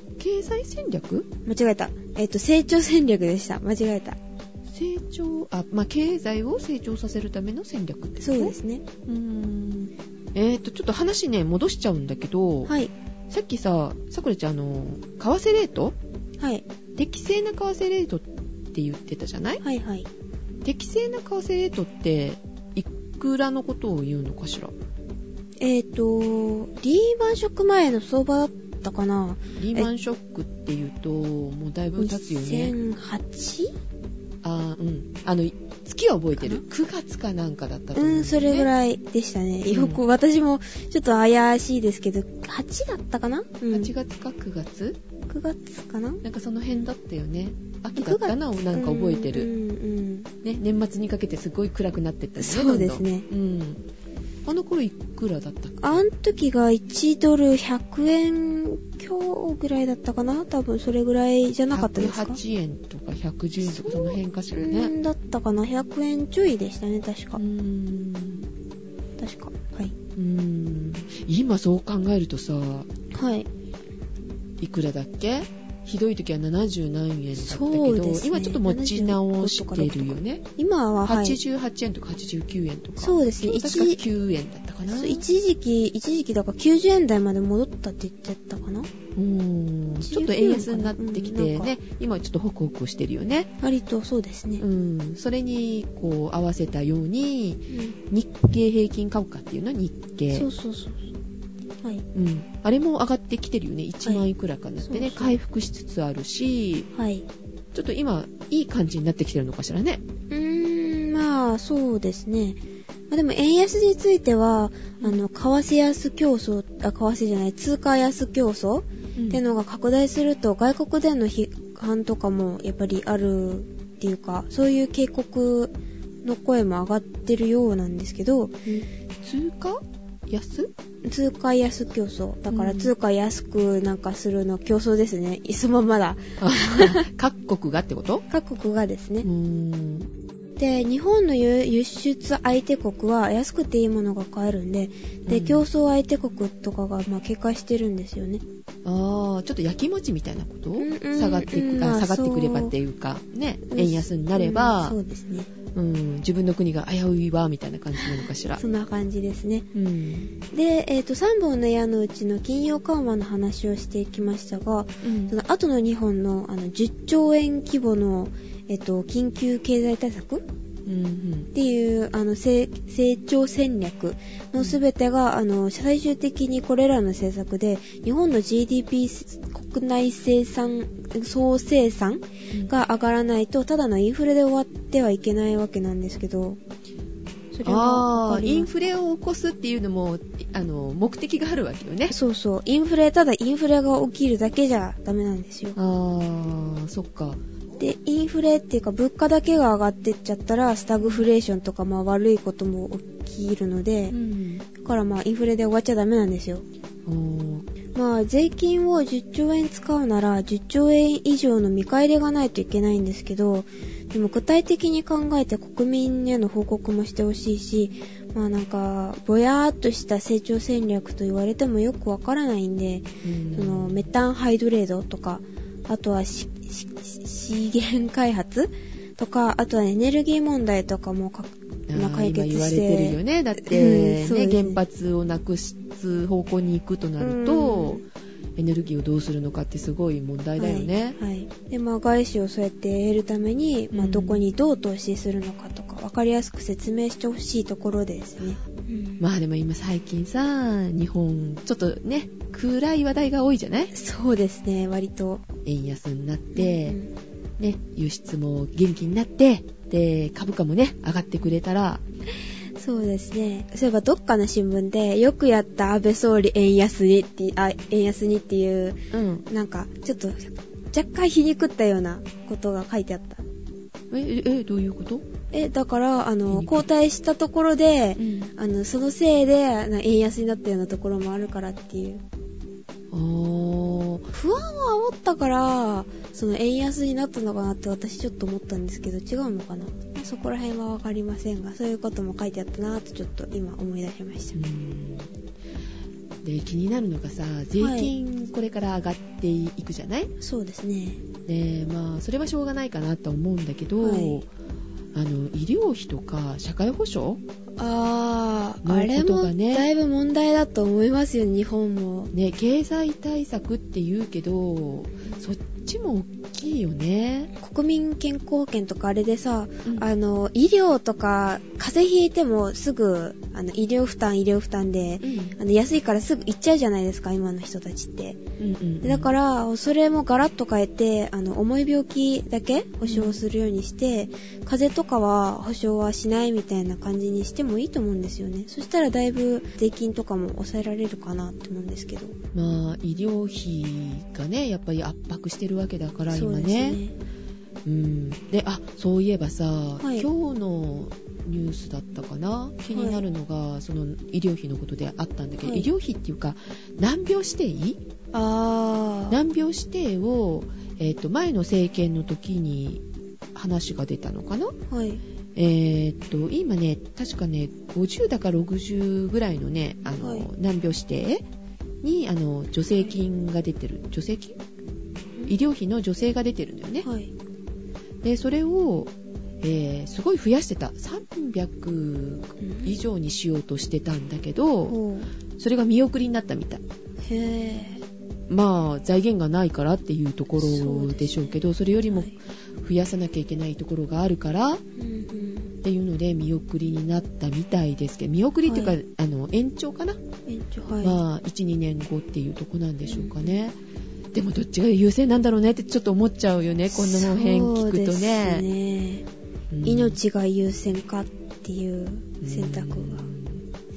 経済戦略間違えた。えっ、と、成長戦略でした。間違えた。成長あまあ経済を成長させるための戦略ってことそうですね。うーんえっ、とちょっと話ね戻しちゃうんだけど、はい。さっきさ、さくらちゃん、あの、為替レートはい。適正な為替レートって言ってたじゃないはいはい。適正な為替レートって、いくらのことを言うのかしらえっ、と、リーマンショック前の相場だったかなリーマンショックって言うと、もうだいぶ経つよね。 ?2008? あーうん。あの、月は覚えてるか ?9 月かなんかだったとう思うん、ん、それぐい。らいでしたね。うんよく、私もちょっと怪しいですけど、8だったかな、うん、 8 9月か9月月かななんかその辺だったよね。秋だったなをなんか覚えてる、うんうんね、年末にかけてすごい暗くなってったりそうですねうん、あの頃いくらだったかあん時が1ドル100円強ぐらいだったかな多分それぐらいじゃなかったですか108円とか110円とかその辺かしらうねんだったかな100円ちょいでしたね確うか、ーん確かはい、うーん今そう考えるとさはい、いくらだっけひどい時は70何円だったけそうど、ですね今ちょっと持ち直してるよね今は、はい、 88円とか89円とかそうですね今確か一9円だったかなそう一時期一時期だから90円台まで戻ったって言っちゃったかなうんちょっと円安になってきてうんなんね今ちょっとホクホクしてるよね割とそうですね、うんそれにこう合わせたようにうん日経平均株価っていうのは日経そうそうそうそうはいうん、あれも上がってきてるよね1万いくらかになってね、そうそう回復しつつあるしはいちょっと今いい感じになってきてるのかしらねうーんまあそうですね、まあ、でも円安についてはあの為替安競争あ為替じゃない通貨安競争っていうのが拡大すると外国での批判とかもやっぱりあるっていうかそういう警告の声も上がってるようなんですけど通貨安通貨安競争だからうん通貨安くなんかするの競争ですねいそのままだ 各国がってこと各国がですね、うーんで日本の輸輸出相手国は安くていいものが買えるんでで、うん競争相手国とかがまあ警戒してるんですよねああちょっと焼きもちみたいなこと、うんうん下がっていく、うんあまあ下がってくればっていうかね円安になれば、ううんそんうですね自分の国が危ういわみたいな感じなのかしらそんな感じですねうん、で、えー、と3本の矢のうちの金融緩和の話をしてきましたがうんその後の2本のあの10兆円規模の、えー、と緊急経済対策うんっていうあの成成長戦略のすべてがあの最終的にこれらの政策で日本の GDP 国内生産総生産うんが上がらないとただのインフレで終わってはいけないわけなんですけどそれはわあかありインますフレを起こすっていうのもあの目的があるわけよねそうそうインフレただインフレが起きるだけじゃダメなんですよああそっかでインフレっていうか物価だけが上がってっちゃったらスタグフレーションとかまあ悪いことも起きるのでんだからまあインフレで終わっちゃダメなんですよまあ、税金を10兆円使うなら10兆円以上の見返りがないといけないんですけどでも具体的に考えて国民への報告もしてほしいしまあなんかぼやーっとした成長戦略と言われてもよくわからないんでそのメタンハイドレードとかあとはししし資源開発とかあとはエネルギー問題とかもかまあ解決し今て言われてるよねだって、うんそうねですね原発をなくす方向に行くとなると、エネルギーをどうするのかってすごい問題だよね、はいはいでまあ、外資をそうやって得るために、まあ、うんどこにどう投資するのかとか分かりやすく説明してほしいところですね。まあでも今最近さ日本ちょっとね暗い話題が多いじゃないそうですね割と。円安になって、うんね輸出も元気になってで株価もね上がってくれたらそうですねそういえばどっかの新聞でよくやった安倍総理円安にってあ円安にっていううんなんかちょっと若干皮肉ったようなことが書いてあった。えええどういうこと、えだからあ皮の肉交代したところで、あのそのせいであの円安になったようなところもあるからっていう。あー不安を煽ったからその円安になったのかなって私ちょっと思ったんですけど違うのかなまあそこら辺は分かりませんがそういうことも書いてあったなとちょっと今思い出しましうた、んで気になるのがさ税金これから上がっていくじゃない、そうですねでまあそれはしょうがないかなと思うんだけど、はいあの医療費とか社会保障あーああれれももだだいぶ問題だと思いますよ日本もね経済対策って言うけどそっちも大きいよね、国民健康保険とかあれでさあの医療とか風邪ひいてもすぐあの医療負担医療負担でうんあの安いからすぐ行っちゃうじゃないですか今の人たちってうんうんでだかららそれもガラッと変えてあの重い病気だけ保証するようにして、風邪とかは保証はしないみたいな感じにしてもいいと思うんですよねそしたらだいぶ税金とかも抑えられるかなって思うんですけどまあ医療費がねやっぱり圧迫してるわけだからそう今ですねうん、であそういえばさ、い今日のニュースだったかな気になるのが、その医療費のことであったんだけど、はい医療費っていうか難病指定あー。難病指定を、えっと前の政権の時に話が出たのかなはい。えーっと今ね確かね50だか60ぐらいのねあの、はい難病指定にあの助成金が出てる助成金医療費の助成が出てるんだよね、はい。でそれを、えーすごい増やしてた300以上にしようとしてたんだけどほうそれが見送りになったみたいへえ。まあ財源がないからっていうとこそうろですねでしょうけどそれよりもはい増やさなきゃいけないところがあるからうんっていうので見送りになったみたいですけど見送りっていうか、はあの延長かな、うん。延長、はい。まあ12年後っていうとこなんでしょうかね、でもどっちが優先なんだろうねってちょっと思っちゃうよねこんなの辺聞くとそうねですね。うん命が優先かっていう選択が。